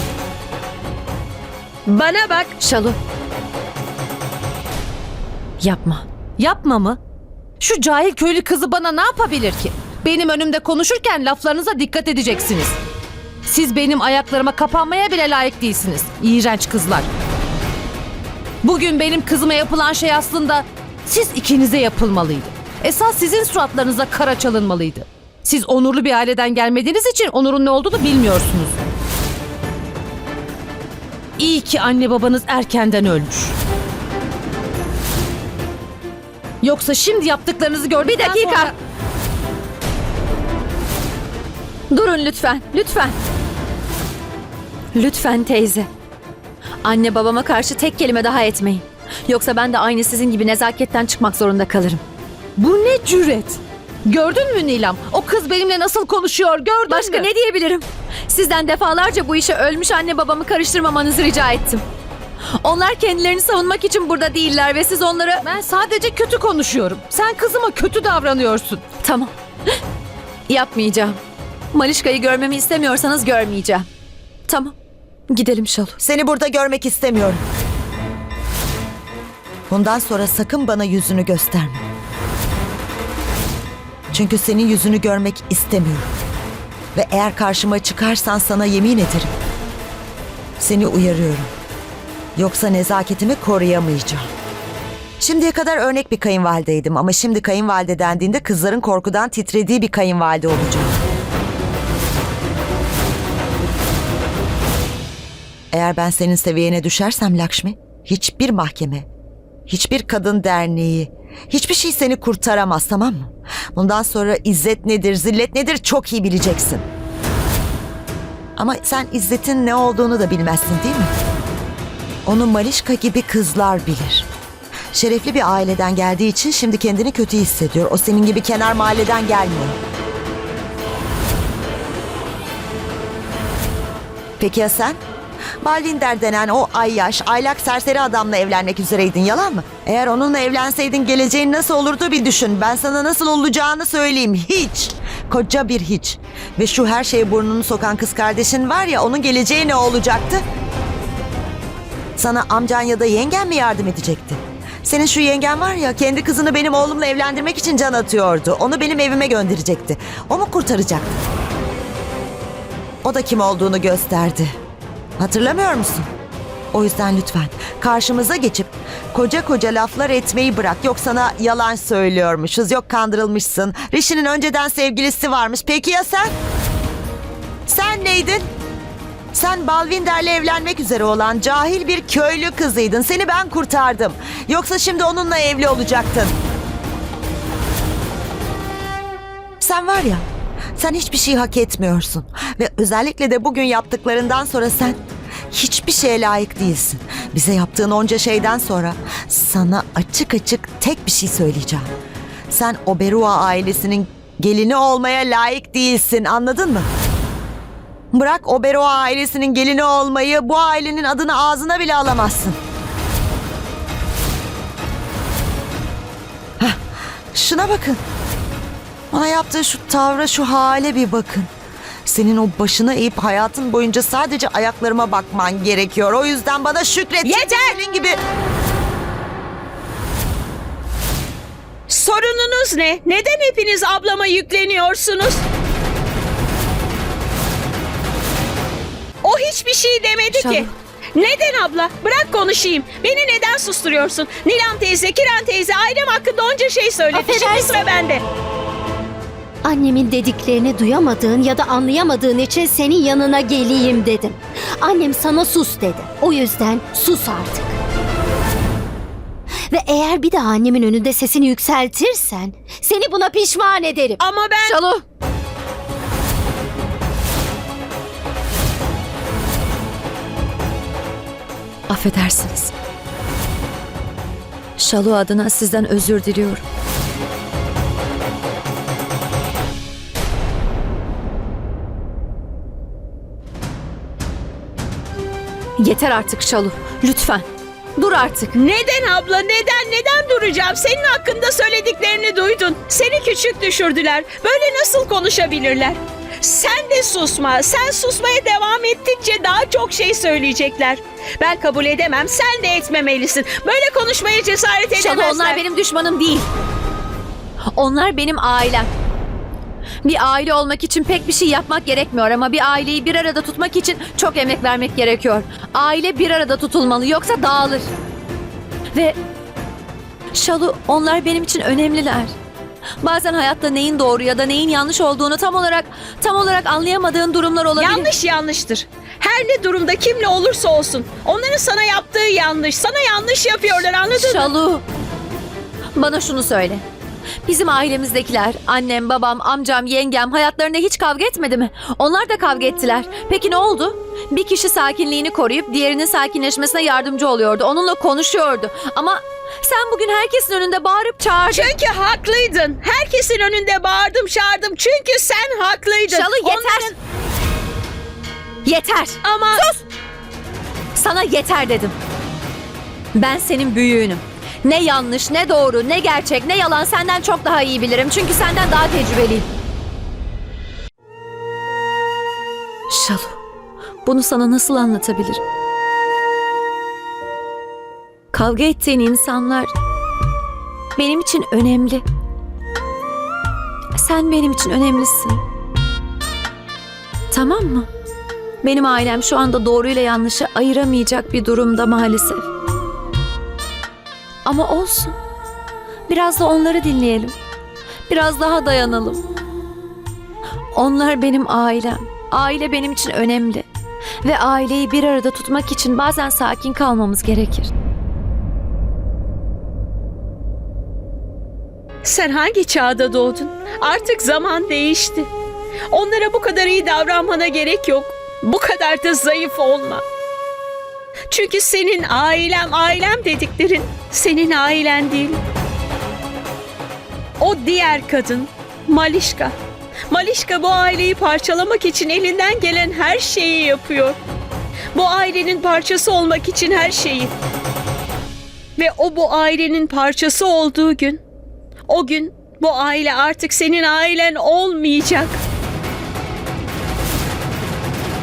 Bana bak Şalu. Yapma. Yapma mı? Şu cahil köylü kızı bana ne yapabilir ki? Benim önümde konuşurken laflarınıza dikkat edeceksiniz. Siz benim ayaklarıma kapanmaya bile layık değilsiniz. İğrenç kızlar. Bugün benim kızıma yapılan şey aslında siz ikinize yapılmalıydı. Esas sizin suratlarınıza kara çalınmalıydı. Siz onurlu bir aileden gelmediğiniz için onurun ne olduğunu bilmiyorsunuz. İyi ki anne babanız erkenden ölmüş. Yoksa şimdi yaptıklarınızı gördükten Bir dakika. sonra- Durun lütfen, lütfen. Lütfen teyze. Anne babama karşı tek kelime daha etmeyin. Yoksa ben de aynı sizin gibi nezaketten çıkmak zorunda kalırım. Bu ne cüret? Gördün mü Nilam? O kız benimle nasıl konuşuyor gördün Başka mü? ne diyebilirim? Sizden defalarca bu işe ölmüş anne babamı karıştırmamanızı rica ettim. Onlar kendilerini savunmak için burada değiller ve siz onlara... Ben sadece kötü konuşuyorum. Sen kızıma kötü davranıyorsun. Tamam. Yapmayacağım. Malişka'yı görmemi istemiyorsanız görmeyeceğim. Tamam. Gidelim Şalu. Seni burada görmek istemiyorum. Bundan sonra sakın bana yüzünü gösterme. Çünkü senin yüzünü görmek istemiyorum. Ve eğer karşıma çıkarsan sana yemin ederim. Seni uyarıyorum. Yoksa nezaketimi koruyamayacağım. Şimdiye kadar örnek bir kayınvalideydim ama şimdi kayınvalide dendiğinde kızların korkudan titrediği bir kayınvalide olacağım. Eğer ben senin seviyene düşersem Lakşmi, hiçbir mahkeme, hiçbir kadın derneği, hiçbir şey seni kurtaramaz tamam mı? Bundan sonra izzet nedir, zillet nedir çok iyi bileceksin. Ama sen izzetin ne olduğunu da bilmezsin değil mi? Onu Malişka gibi kızlar bilir. Şerefli bir aileden geldiği için şimdi kendini kötü hissediyor. O senin gibi kenar mahalleden gelmiyor. Peki ya sen? Balvinder denen o ayyaş, aylak serseri adamla evlenmek üzereydin yalan mı? Eğer onunla evlenseydin geleceğin nasıl olurdu bir düşün. Ben sana nasıl olacağını söyleyeyim. Hiç. Koca bir hiç. Ve şu her şeye burnunu sokan kız kardeşin var ya onun geleceği ne olacaktı? Sana amcan ya da yengen mi yardım edecekti? Senin şu yengen var ya kendi kızını benim oğlumla evlendirmek için can atıyordu. Onu benim evime gönderecekti. O mu kurtaracaktı? O da kim olduğunu gösterdi. Hatırlamıyor musun? O yüzden lütfen karşımıza geçip koca koca laflar etmeyi bırak. Yok sana yalan söylüyormuşuz, yok kandırılmışsın. Rişi'nin önceden sevgilisi varmış. Peki ya sen? Sen neydin? Sen Balvinder'le evlenmek üzere olan cahil bir köylü kızıydın. Seni ben kurtardım. Yoksa şimdi onunla evli olacaktın. Sen var ya, sen hiçbir şey hak etmiyorsun. Ve özellikle de bugün yaptıklarından sonra sen hiçbir şeye layık değilsin. Bize yaptığın onca şeyden sonra sana açık açık tek bir şey söyleyeceğim. Sen Oberua ailesinin gelini olmaya layık değilsin anladın mı? Bırak Oberua ailesinin gelini olmayı bu ailenin adını ağzına bile alamazsın. Hah, şuna bakın. Bana yaptığı şu tavra şu hale bir bakın. Senin o başını eğip hayatın boyunca sadece ayaklarıma bakman gerekiyor. O yüzden bana şükret. Yeter! Senin gibi... Sorununuz ne? Neden hepiniz ablama yükleniyorsunuz? Hiçbir şey demedi Şalu. ki. Neden abla? Bırak konuşayım. Beni neden susturuyorsun? Nilam teyze, Kiran teyze ailem hakkında onca şey söyledi. Şimdi Affedersin. sıra bende. Annemin dediklerini duyamadığın ya da anlayamadığın için senin yanına geleyim dedim. Annem sana sus dedi. O yüzden sus artık. Ve eğer bir daha annemin önünde sesini yükseltirsen seni buna pişman ederim. Ama ben... Şalu! Affedersiniz. Şalu adına sizden özür diliyorum. Yeter artık Şalu. Lütfen. Dur artık. Neden abla? Neden? Neden duracağım? Senin hakkında söylediklerini duydun. Seni küçük düşürdüler. Böyle nasıl konuşabilirler? Sen de susma. Sen susmaya devam ettikçe daha çok şey söyleyecekler. Ben kabul edemem. Sen de etmemelisin. Böyle konuşmaya cesaret edemezler. Şalu onlar benim düşmanım değil. Onlar benim ailem. Bir aile olmak için pek bir şey yapmak gerekmiyor ama bir aileyi bir arada tutmak için çok emek vermek gerekiyor. Aile bir arada tutulmalı yoksa dağılır. Ve Şalu onlar benim için önemliler. Bazen hayatta neyin doğru ya da neyin yanlış olduğunu tam olarak tam olarak anlayamadığın durumlar olabilir. Yanlış yanlıştır. Her ne durumda kimle olursa olsun. Onların sana yaptığı yanlış. Sana yanlış yapıyorlar anladın mı? Şalu. Bana şunu söyle. Bizim ailemizdekiler, annem, babam, amcam, yengem hayatlarında hiç kavga etmedi mi? Onlar da kavga ettiler. Peki ne oldu? Bir kişi sakinliğini koruyup diğerinin sakinleşmesine yardımcı oluyordu. Onunla konuşuyordu. Ama sen bugün herkesin önünde bağırıp çağırdın. Çünkü haklıydın. Herkesin önünde bağırdım çağırdım. Çünkü sen haklıydın. Şalu yeter. Onların- Yeter. Ama... Sana yeter dedim. Ben senin büyüğünüm. Ne yanlış, ne doğru, ne gerçek, ne yalan senden çok daha iyi bilirim. Çünkü senden daha tecrübeliyim. Şalu, bunu sana nasıl anlatabilirim? Kavga ettiğin insanlar benim için önemli. Sen benim için önemlisin. Tamam mı? Benim ailem şu anda doğruyla yanlışı ayıramayacak bir durumda maalesef. Ama olsun. Biraz da onları dinleyelim. Biraz daha dayanalım. Onlar benim ailem. Aile benim için önemli. Ve aileyi bir arada tutmak için bazen sakin kalmamız gerekir. Sen hangi çağda doğdun? Artık zaman değişti. Onlara bu kadar iyi davranmana gerek yok. Bu kadar da zayıf olma. Çünkü senin ailem, ailem dediklerin senin ailen değil. O diğer kadın, Malişka. Malişka bu aileyi parçalamak için elinden gelen her şeyi yapıyor. Bu ailenin parçası olmak için her şeyi. Ve o bu ailenin parçası olduğu gün o gün bu aile artık senin ailen olmayacak.